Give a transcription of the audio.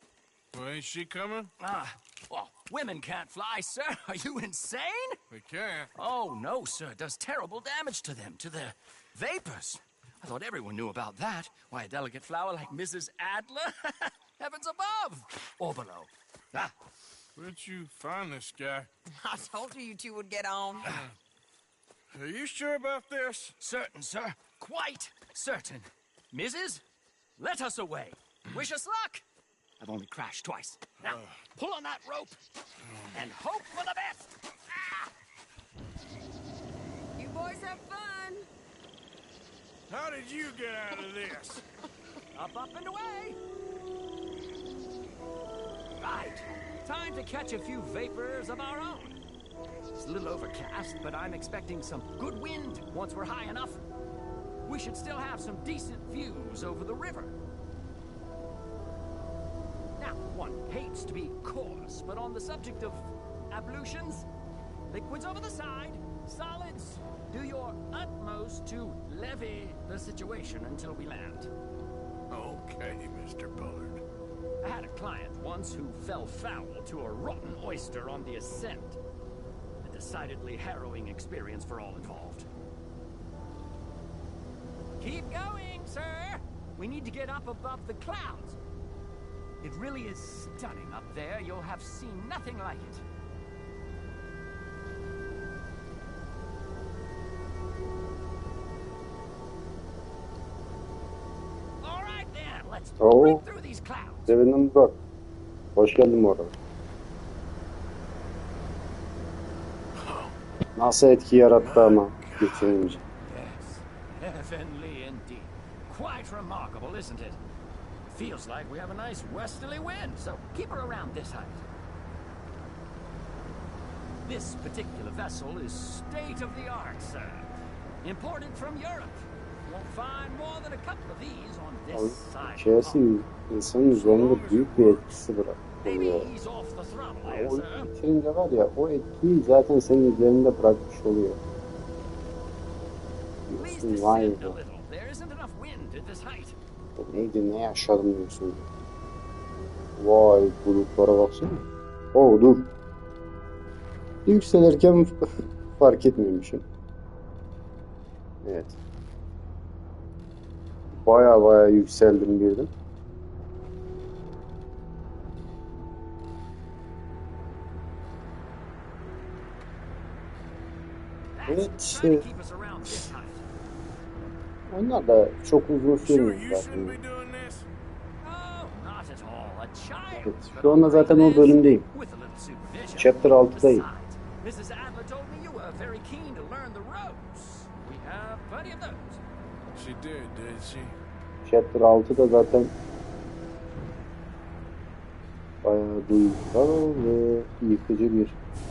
Well, ain't she coming? Ah, well, women can't fly, sir. Are you insane? We can't. Oh, no, sir. It does terrible damage to them, to their vapors. I thought everyone knew about that. Why, a delicate flower like Mrs. Adler? Heavens above! Or below. Ah, Where'd you find this guy? I told you you two would get on. Ah. Are you sure about this? certain, sir. Quite certain. Mrs., let us away. Hmm. Wish us luck. I've only crashed twice. Now, ah. pull on that rope and hope for the best. Ah! You boys have fun. How did you get out of this? Up, up, and away. Right. Time to catch a few vapors of our own. It's a little overcast, but I'm expecting some good wind once we're high enough. We should still have some decent views over the river. Now, one hates to be coarse, but on the subject of ablutions, liquids over the side, solids, do your utmost to levy the situation until we land. Okay, Mr. Bullard. I had a client once who fell foul to a rotten oyster on the ascent. A decidedly harrowing experience for all involved. Keep going, sir! We need to get up above the clouds. It really is stunning up there. You'll have seen nothing like it. All right then, let's Oh. break through. Sevindim bak. Hoş geldin orada. Nasıl etki yarattı ama getirince. Yes, heavenly indeed. Quite remarkable, isn't it? Feels like we have a nice westerly wind, so keep her around this height. This particular vessel is state of the art, sir. Imported from Europe. Won't find more than a couple of these on Abi, this side. of the içerisi pond. insanın üzerinde büyük bir etkisi bırakıyor. O bitirince var ya o etkiyi zaten senin üzerinde bırakmış oluyor. Diyorsun vay be. Neydi ne yaşadım diyorsun. Vay bulutlara baksana. Oo dur. Yükselirken fark etmemişim. Evet. Baya baya yükseldim birden. That's Evet, şey-. Onlar da çok uzun sürmüyor zaten. Oh. Evet, şu anda zaten o bölümdeyim. Chapter 6'dayım. Besides, Mrs. Adler told me you were very keen to learn the ropes. We have plenty of those. She did, did she? Chapter 6'da zaten bayağı duygusal ve yıkıcı bir